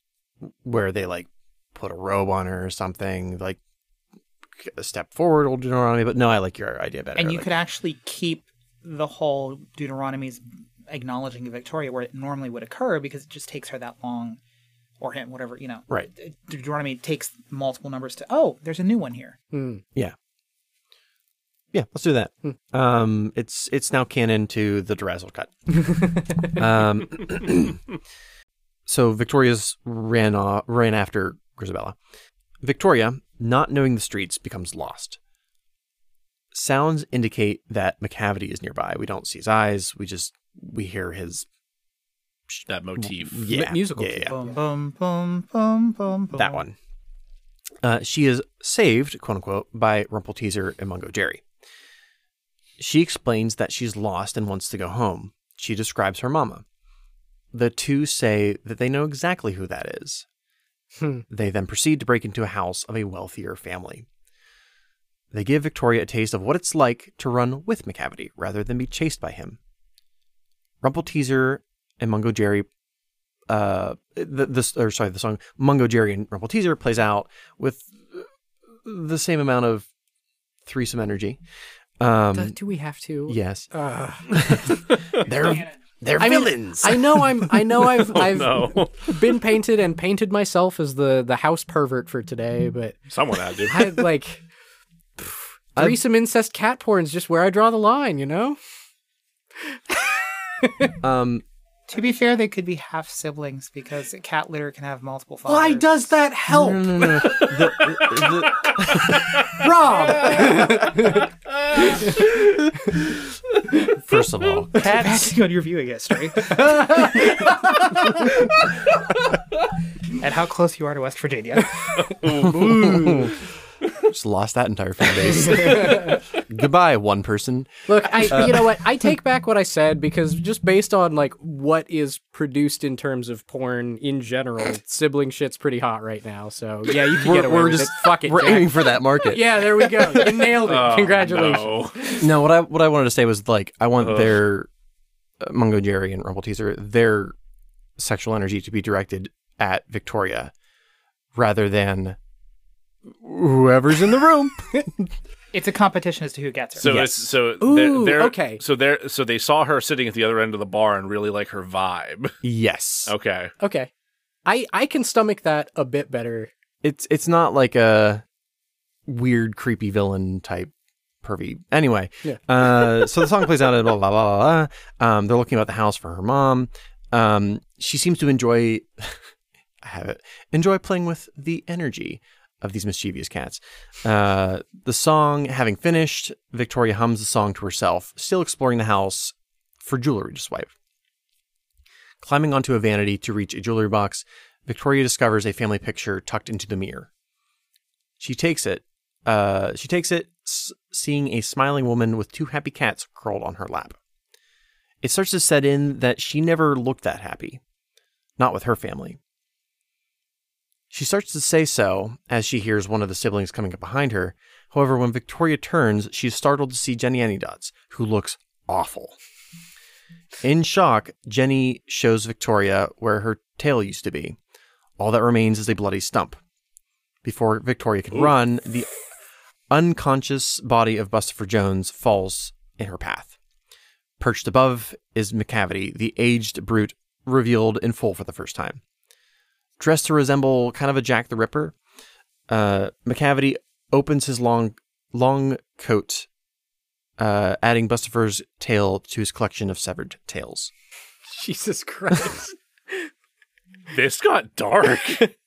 where they like put a robe on her or something, like step forward, old Deuteronomy. But no, I like your idea better. and you Like, could actually keep the whole Deuteronomy's acknowledging of Victoria where it normally would occur because it just takes her that long, or him, whatever you know. Uh, Right. Deuteronomy takes multiple numbers to oh, there's a new one here. Hmm. Yeah, let's do that. Um, it's it's now canon to the Durazzle cut. um, so Victoria's ran off, ran after Grisabella. Victoria, not knowing the streets, becomes lost. Sounds indicate that McCavity is nearby. We don't see his eyes. We just we hear his That motif. yeah, musical yeah, yeah, cue. yeah. Boom, boom, boom, boom, boom, boom. That one. Uh, she is saved, quote unquote, by Rumpelteazer and Mungo Jerry. She explains that she's lost and wants to go home. She describes her mama. The two say that they know exactly who that is. Hmm. They then proceed to break into a house of a wealthier family. They give Victoria a taste of what it's like to run with McCavity rather than be chased by him. Rumpelteazer and Mungo Jerry, uh, the, this or sorry, the song Mungo Jerry and Rumpelteazer plays out with the same amount of threesome energy. Um, Do- do we have to? yes, Ugh. they're they're I mean, villains. Oh, I know I'm. I know I've. I've no. been painted and painted myself as the the house pervert for today, Mm. but Someone had to. I like pff, threesome incest cat porn's just where I draw the line, you know. um, To be fair, they could be half siblings because cat litter can have multiple fathers. Why does that help, no, no, no. The- uh, the- Rob? First of all, Cats on your viewing history. and how close you are to West Virginia. just lost that entire fan base. Goodbye, one person. Look, Uh. I you know what? I take back what I said because just based on like what is produced in terms of porn in general, sibling shit's pretty hot right now. So yeah, you can get We're, away we're with just it. Fuck it, We're Jack. aiming for that market. Yeah, there we go. You nailed it. Oh, Congratulations. no. No, what I what I wanted to say was like I want their uh, Mungo Jerry and Rumble Teaser their sexual energy to be directed at Victoria rather than whoever's in the room. It's a competition as to who gets her. So Yes. it's so Ooh, they're, they're- okay. So they're so they saw her sitting at the other end of the bar and really like her vibe. yes, Okay. Okay, I I can stomach that a bit better. it's it's not like a weird creepy villain type pervy. Anyway, Yeah. uh, so the song plays out and blah blah blah blah. blah. Um, they're looking about the house for her mom. Um, she seems to enjoy. I have it. Enjoy playing with the energy of these mischievous cats. Uh, the song having finished, Victoria hums the song to herself, still exploring the house for jewelry to swipe. Climbing onto a vanity to reach a jewelry box, Victoria discovers a family picture tucked into the mirror. She takes it. Uh, she takes it, s- seeing a smiling woman with two happy cats curled on her lap. It starts to set in that she never looked that happy, not with her family. She starts to say so as she hears one of the siblings coming up behind her. However, when Victoria turns, she is startled to see Jenny Anydots, who looks awful. In shock, Jenny shows Victoria where her tail used to be. All that remains is a bloody stump. Before Victoria can run, the unconscious body of Bustopher Jones falls in her path. Perched above is McCavity, the aged brute revealed in full for the first time. Dressed to resemble kind of a Jack the Ripper, uh, McCavity opens his long, long coat, uh, adding Bustopher's tail to his collection of severed tails. Jesus Christ. This got dark.